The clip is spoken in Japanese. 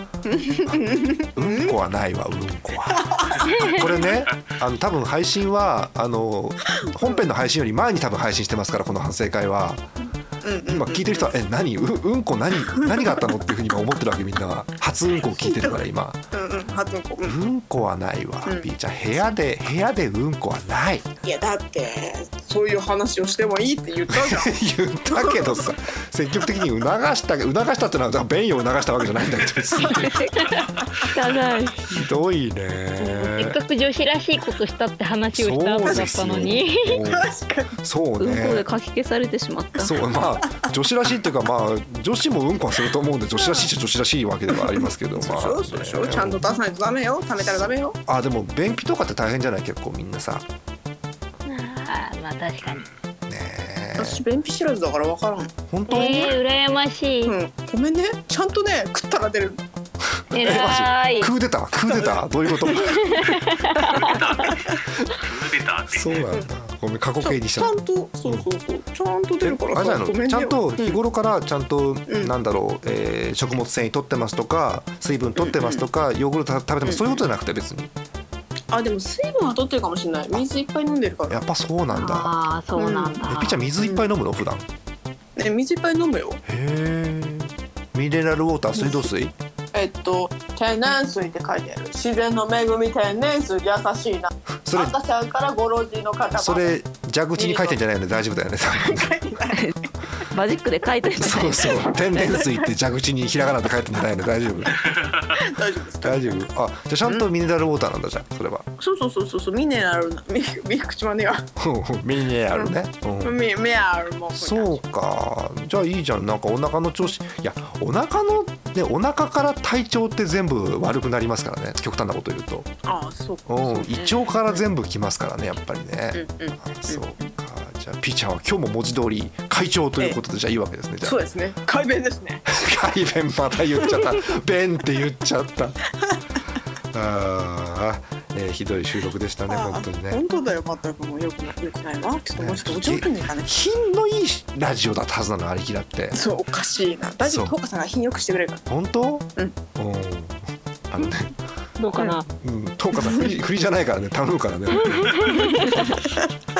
うんこはないわうんこはこれねあの多分配信はあの本編の配信より前に多分配信してますからこの反省会は今聞いてる人は「え何ううんこ何何があったの?」っていうふうに今思ってるわけみんなは初うんこを聞いてるから今うんうん初の子ううんこはないわうんピーちゃん部屋で部屋でうんこはないんいやだってそういう話をしてもいいって言ったじゃん言ったけどさ積極的に促した促したってのはだから便意を促したわけじゃないんだけど別に汚いひどいせねっかく女子らしいことしたって話をそした後うだでっすたよのに確かにそううんこでねかき消されてしまった。そうまあ女子らしいっていうかまあ女子もうんこはすると思うんで女子らしいっちゃ女子らしいわけではありますけどまあそうそうそうちゃんと出さないとダメよ貯めたらダメよあでも便秘とかって大変じゃない結構みんなさあーまあ確かにね私便秘知らずだから分からん本当にえー、羨ましい、うんごめんねちゃんとね食ったら出るえらーいクーデタークーデターどういうことクーデターってそうなんだごめん過去ちゃ形にしちちゃゃっんとそうそうそうちゃんと出るからあれじゃなさいごめのんねちゃんと日頃からちゃんと、んなんだろう、えー食物繊維取ってますとか水分取ってますとか、ヨーグルト食べてます、そういうことじゃなくて別にあでも水分は取ってるかもしれない水いっぱい飲んでるからやっぱそうなんだああそうなんだ、えピッチャー水いっぱい飲むの普段へね水いっぱい飲むよえミネラルウォーター水道水えっと天然水って書いてある自然の恵み天然水優しいなそれ赤ちゃんからご老人の方までそれ蛇口に書いてんじゃないので大丈夫だよね多分マジックで書いてる。そうそう天然水って蛇口にひらがなって書いてんじゃないの大丈夫大丈夫ですか大丈夫あじゃあちゃんとミネラルウォーターなんだじゃあそれはそうそうそうそうそうミネラルな ミミ口まねが ミネラルね、うんミミネラルもそうかじゃあいいじゃんなんかお腹の調子いやお腹のねお腹から体調って全部悪くなりますからね極端なこと言うと、ああそうかうんそうね胃腸から全部きますからねやっぱりね、うんうんあそうかじゃあピーちゃんは今日も文字通り会長ということでじゃあいいわけですねじゃあそうですね改便で すね改弁また言っちゃ った「弁」って言っちゃったあー、えーひどい収録でしたねあ本当にね本当だよまったくもうよくなよくないわちょっともうちょっとお上手にいかなき品のいいラジオだったはずなのありきらってゃそうおかしいな大丈夫そトーカさんが品よくしてくれるから本当ううんんあのねどうかな、うん、トンカさん振り振りじゃないからね頼むからね。うん